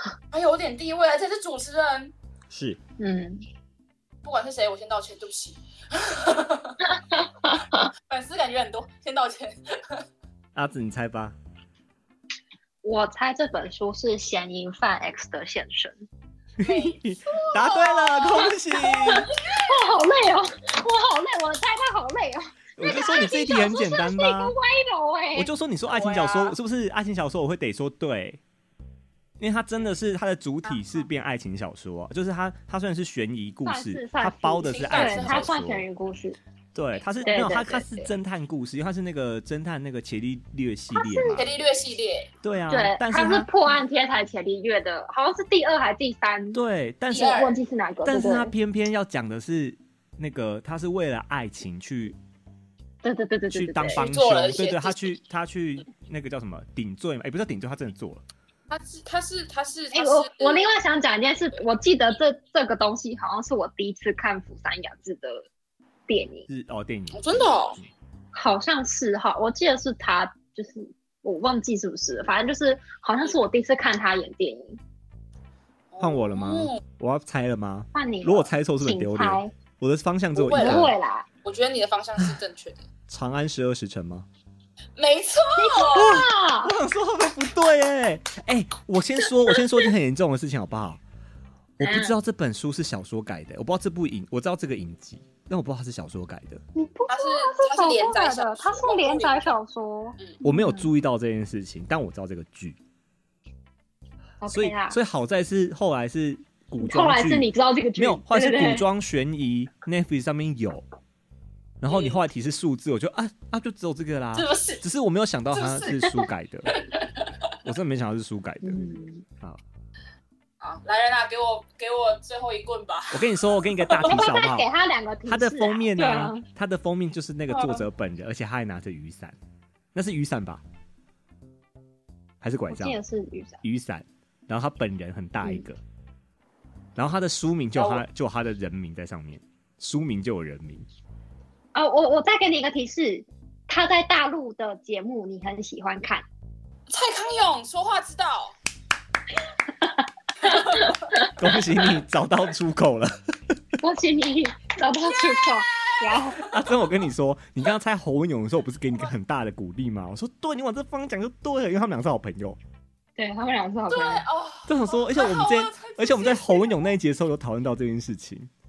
还哎有点地位，而啊且是主持人。是嗯，不管是谁，我先道歉，对不起。粉丝感觉很多，先道歉。 阿紫，你猜吧。我猜这本书是嫌疑犯 X 的现身。答对了，恭喜！我好累哦，我好累，我猜他好累哦。 我就说你这一题很简单吧。累了哎我就说你说爱情小对说啊是不是爱情小说？我会得说对，因为它真的是它的主体是变爱情小说啊、就是它它虽然是悬疑故算事是，算它是包的是爱情情对，小他小算说。悬疑故事。对，他是没对有对他对他是对侦探故事，因为他是那个侦探那个伽利略系列嘛伽，利略系列，对啊，对，但是他是他破案天才伽利略的，好像是第二还是第三？对，但是第二我忘记是哪个。但是他对偏偏要讲的是那个他是为了爱情去对对对对对对去对当对帮去凶做了一，些对对，他自己去他去那个叫什么顶罪嘛，哎，不是顶罪，他真的做了，他是他是他是哎、他我是我另外想讲一件事，我记得这这个东西好像是我第一次看釜山雅治的电影，是哦电影哦，真的哦好像是哈，我记得是他，就是我忘记是不是，反正就是好像是我第一次看他演电影。换我了吗哦我要猜了吗？换你了，如果猜错是不是很请丢脸？啊猜，我的方向只有一不会不个，会啦，啊我觉得你的方向是正确的，长安十二时辰吗？没错，啊，我想说会不会不对哎、哎、我 先说，我先说一件很严重的事情好不好？我不知嗯道这本书是小说改的，我不知道这部影，我知道这个影集，但我不知道它是小说改的，你不他是知他道是连载小说小的，说，他是连载小说，我没有注意到这件事情，但我知道这个剧，所以 OK 啦。所以好在是后来是古后装来剧，是你知道这个剧，没有，后来对是对对古装悬疑 Netflix 上面有，然后你嗯我后来提示数字，我就啊啊就只有这个啦，是不是？只是我没有想到它是是书改的，我真的没想到是书改的。嗯，好，来人啊，给我给我最后一棍吧！我跟你说，我给你一个大我提会示 好不再好给？他两个提示、啊。它的封面呢、对啊，它的封面就是那个作者本人，而且他还拿着雨伞，那是雨伞吧？还是拐我杖记？得是雨伞。雨伞，然后他本人很大一个，嗯然后他的书名就有他就有他的人名在上面，书名就有人名。哦，我我再给你一个提示，他在大陆的节目你很喜欢看， 蔡康永说话之道，恭喜你找到出口了！ 恭喜你 找到出口。啊然后阿珍，啊我跟你说，你刚刚猜侯文勇的时候，我不是给你一个很大的鼓励吗？我说对，你往这方向讲就对了，因为他们俩是好朋友。对他们俩是好朋对友，哦，就想说，而且我们好在我有猜，而且我们在侯文勇那一节的时候有讨论到这件事情。